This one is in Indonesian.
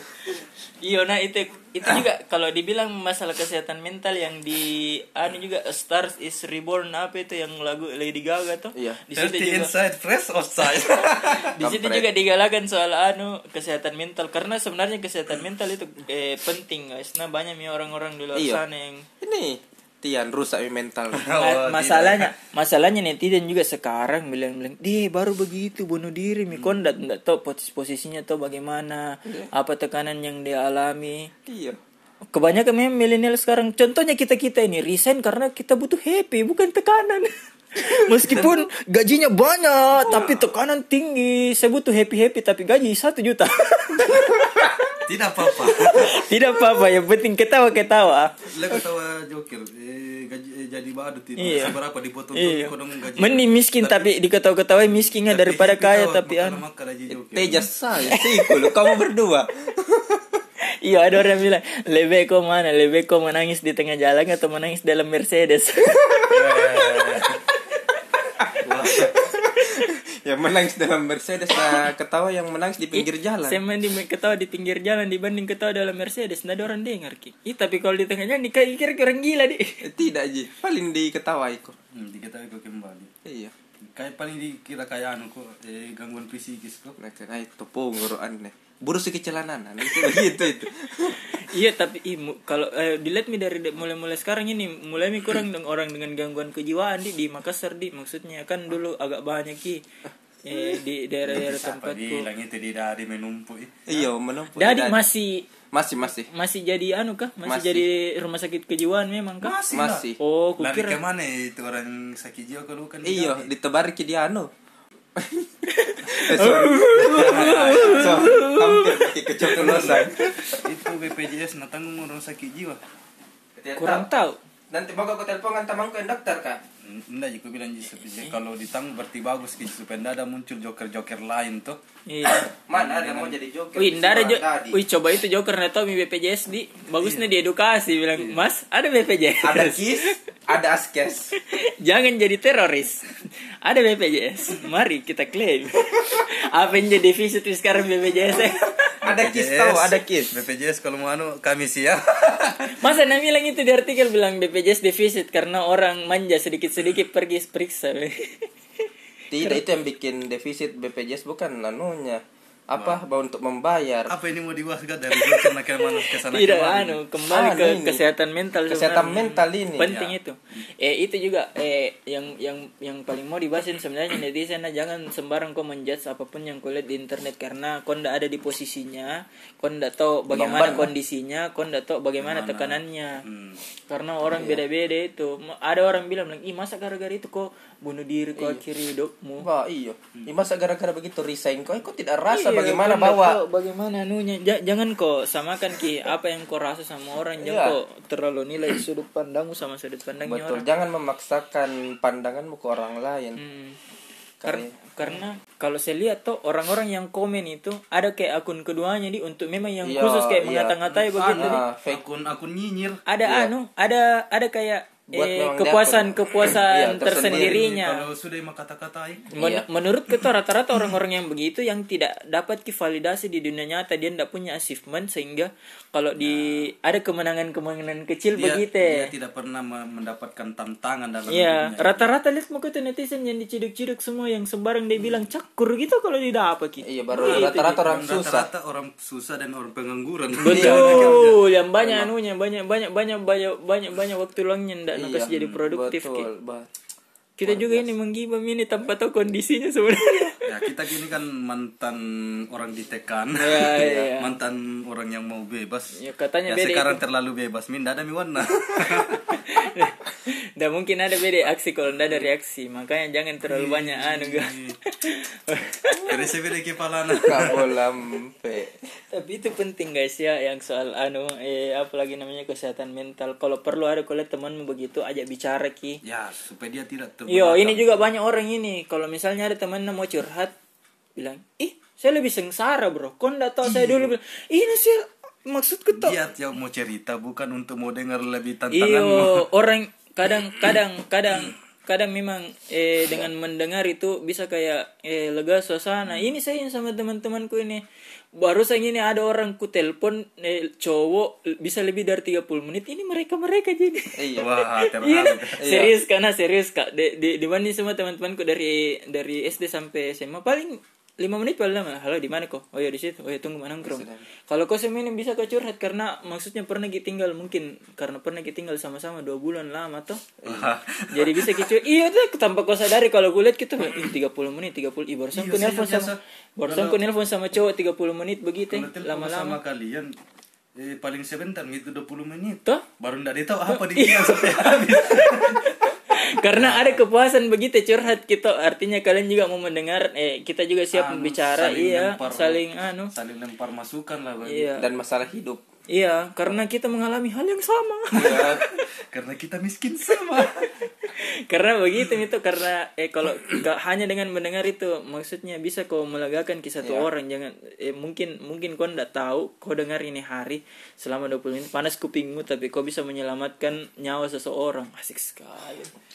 Iya, nah itu itu Ah. juga kalau dibilang masalah kesehatan mental yang di anu juga A Stars is Reborn apa itu yang lagu Lady Gaga tuh. Iya. Di situ Dirty juga inside, fresh outside. di situ juga Kampret. digalakan soal anu kesehatan mental karena sebenarnya kesehatan mental itu eh, penting guys. Nah, banyak nih orang-orang di luar Iya. sana yang Ini Tian rusak ini mental. Oh, Ma- masalahnya masalahnya netizen juga sekarang bilang-bilang di baru begitu bunuh diri Hmm. mi kon ndak ndak tahu pos- posisinya atau bagaimana apa tekanan yang dia alami Iya. Kebanyakan memang milenial sekarang Contohnya kita-kita ini Resign karena kita butuh happy Bukan tekanan Meskipun gajinya banyak Tapi tekanan tinggi Saya butuh happy-happy Tapi gaji 1 juta Tidak apa-apa. Tidak apa-apa Yang penting ketawa-ketawa Lah ketawa Joker eh, gaji, eh, jadi badut itu. Iya. Seberapa dipotong Iya. kau dong gaji. ya. Mending miskin tapi diketawa-ketawain miskinnya Tapi daripada happy kaya tawa, tapi anu. makan-makan gaji Joker. Tejas saya, siku lu kamu berdua. Iya ada orang bilang Lebih kau mana Lebih kau menangis di tengah jalan Atau menangis dalam Mercedes Wah, ya yang menangis dalam Mercedes nah ketawa yang menangis di pinggir jalan Saya main di ketawa di pinggir jalan dibanding ketawa dalam Mercedes. Nah, ada orang dengar ki. Ih, tapi kalau di tengah jalan dikira kira orang gila deh. Eh, tidak ji paling diketawai kok Hmm, diketahui kok kembali. iya Kayak paling dikira kayak anu kok eh, gangguan fisikis kok. nah kena itu pengorokan nih burus kecelanan Nah, itu begitu itu iya, tapi ih, mu- kalau eh, dilihat mi dari de- mulai-mulai sekarang ini mulai mi kurang deng- orang dengan gangguan kejiwaan di di Makassar di maksudnya kan dulu agak banyak ki eh, di daerah-daerah Siapa tempatku. bilang itu di dari menumpuk eh. iya menempuh Dadi Dadi. masih masih masih masih jadi anu kah? Masih, Masih. jadi rumah sakit kejiwaan memang kah? lah. masih Oh, Lari kukira ke mana itu orang sakit jiwa kalau bukan di iya Dari? ditebar ke dia anu eh, sorry so, hampir bikin keceplosan itu BPJS nah tanggung orang sakit jiwa. kurang tahu. nanti bakal aku telepon kan temanku yang daftar kak Enggak juga bilang justru kalau ditang berarti bagus gitu supaya ndak ada muncul joker-joker lain tuh. Iya. mana ada mau jadi joker Wih, ntar ada jo- Tadi. Iya. Wih, coba itu Joker neto mi BPJS di bagusnya di edukasi bilang, "Mas, ada BPJS. ada kis ada askes Jangan jadi teroris. Ada BPJS. Mari kita klaim. Apa yang jadi defisit di sekarang BPJS? -nya? ada kis BPJS. tahu ada kis BPJS kalau mau anu kami sih ya. Masa Nana bilang itu di artikel bilang BPJS defisit karena orang manja sedikit-sedikit pergi periksa. tidak itu yang bikin defisit BPJS bukan nanunya Ah. apa bah, untuk membayar Apa ini mau dibahas gak dari joker nak ke mana ke sana Tidak kemari? anu, kembali Ah, ke ini. kesehatan mental Kesehatan sebenarnya. mental ini, Penting ya. itu. Eh itu juga eh yang yang yang paling mau dibahasin sebenarnya netizen nah, jangan sembarang kau menjudge apapun yang kau lihat di internet karena kau ndak ada di posisinya, kau ndak tahu bagaimana Beban, kondisinya, kau ndak tahu bagaimana tekanannya. Hmm. Karena Iya. orang beda-beda itu. Ma- Ada orang bilang, "Ih, masa gara-gara itu kok bunuh diri kau Iya. akhiri hidupmu?" Wah iya, Ya, masa gara-gara begitu resign kok, eh, kok tidak rasa Hmm. Iya, bagaimana kau ndak bawa tahu bagaimana anunya Ja- jangan kok samakan ki apa yang kau rasa sama orang jangan Iya. kok terlalu nilai sudut pandangmu sama sudut pandangnya orang Betul, jangan memaksakan pandanganmu ke orang lain. Hmm. Kar- Karena karena kalau saya lihat tuh orang-orang yang komen itu ada kayak akun keduanya di untuk memang yang Iya, khusus kayak iya. mengata-ngatai begitu di. Ah, fake Anu, Akun akun nyinyir. ada anu ada ada kayak Buat eh, memang dia kepuasan akun- Iya, kepuasan tersendiri. tersendirinya Kalau sudah emang kata-katain Men- Iya. Menurut kita rata-rata orang-orang yang begitu yang tidak dapat ki validasi di dunia nyata dia tidak punya achievement sehingga kalau di Nah. ada kemenangan-kemenangan Iya. kecil dia, begitu. Ya, dia tidak pernah me- mendapatkan tantangan dalam gitu. Iya, hidupnya. rata-rata lihat muka tuh netizen yang diciduk-ciduk semua yang sembarang dia bilang cakur gitu kalau tidak apa ki. Iya, baru rata-rata orang gitu. Dan susah. Rata-rata orang susah dan orang pengangguran. Betul, Iya. yang banyak anunya, banyak banyak banyak banyak banyak banyak waktu luangnya ndak Iya, nakas jadi produktif ki. Betul, ba- Kita juga ini menggibah ini tanpa tahu kondisinya sebenarnya. ya kita gini kan mantan orang ditekan. Iya, iya, iya. Mantan orang yang mau bebas. Ya, katanya Ya, beda sekarang terlalu bebas. Min, ndak ada mi warna. Nggak mungkin ada beda aksi kalau nggak ada reaksi Makanya jangan terlalu banyak anu gua. Jadi saya beda kepala nah. Kabolampe. Tapi itu penting guys ya yang soal anu eh apalagi namanya kesehatan mental. Kalau perlu ada kalau temanmu begitu ajak bicara ki. Ya, supaya dia tidak terbuka. Yo ini juga banyak orang ini kalau misalnya ada teman mau curhat bilang ih saya lebih sengsara bro. Kau nggak tahu saya dulu bilang ini sih maksudku tuh. Dia yang Iya, mau cerita bukan untuk mau dengar lebih tantanganmu. Iyo orang kadang kadang kadang kadang memang eh dengan mendengar itu bisa kayak eh lega suasana. Ini saya yang sama teman-temanku ini. Baru saya ini ada orang ku telepon eh, cowok l- bisa lebih dari 30 menit. Ini mereka-mereka jadi. Iya. Wah, Iya, terharu. serius karena serius Kak. Di di dibanding semua teman-temanku dari dari SD sampai SMA paling lima menit paling lama halo di mana kok oh ya di situ oh ya tunggu mana nongkrong kalau kau semen bisa kau curhat karena maksudnya pernah kita tinggal mungkin karena pernah kita tinggal sama-sama dua bulan lama toh Iya. jadi bisa kita iya tuh tanpa kau sadari kalau gue lihat kita ih 30 menit 30 ih barusan Iya, ku nelpon saya sama biasa. barusan ku nelpon sama cowok 30 menit begitu Kalau telepon lama-lama sama kalian eh, paling sebentar gitu 20 menit. Tuh. Iya. Baru ndak dia tahu apa dikira sampai habis. Karena ada kepuasan begitu curhat kita, artinya kalian juga mau mendengar, eh kita juga siap Anu, bicara, saling iya, lempar. saling anu, Saling lempar masukan lah bagi. iya. Dan masalah hidup. Iya, karena kita mengalami hal yang sama. Ya, karena kita miskin sama. karena begitu itu karena eh kalau ka- hanya dengan mendengar itu maksudnya bisa kau melegakan kisah Iya. satu orang jangan eh mungkin mungkin kau ndak tahu kau dengar ini hari selama 20 menit panas kupingmu tapi kau bisa menyelamatkan nyawa seseorang asik sekali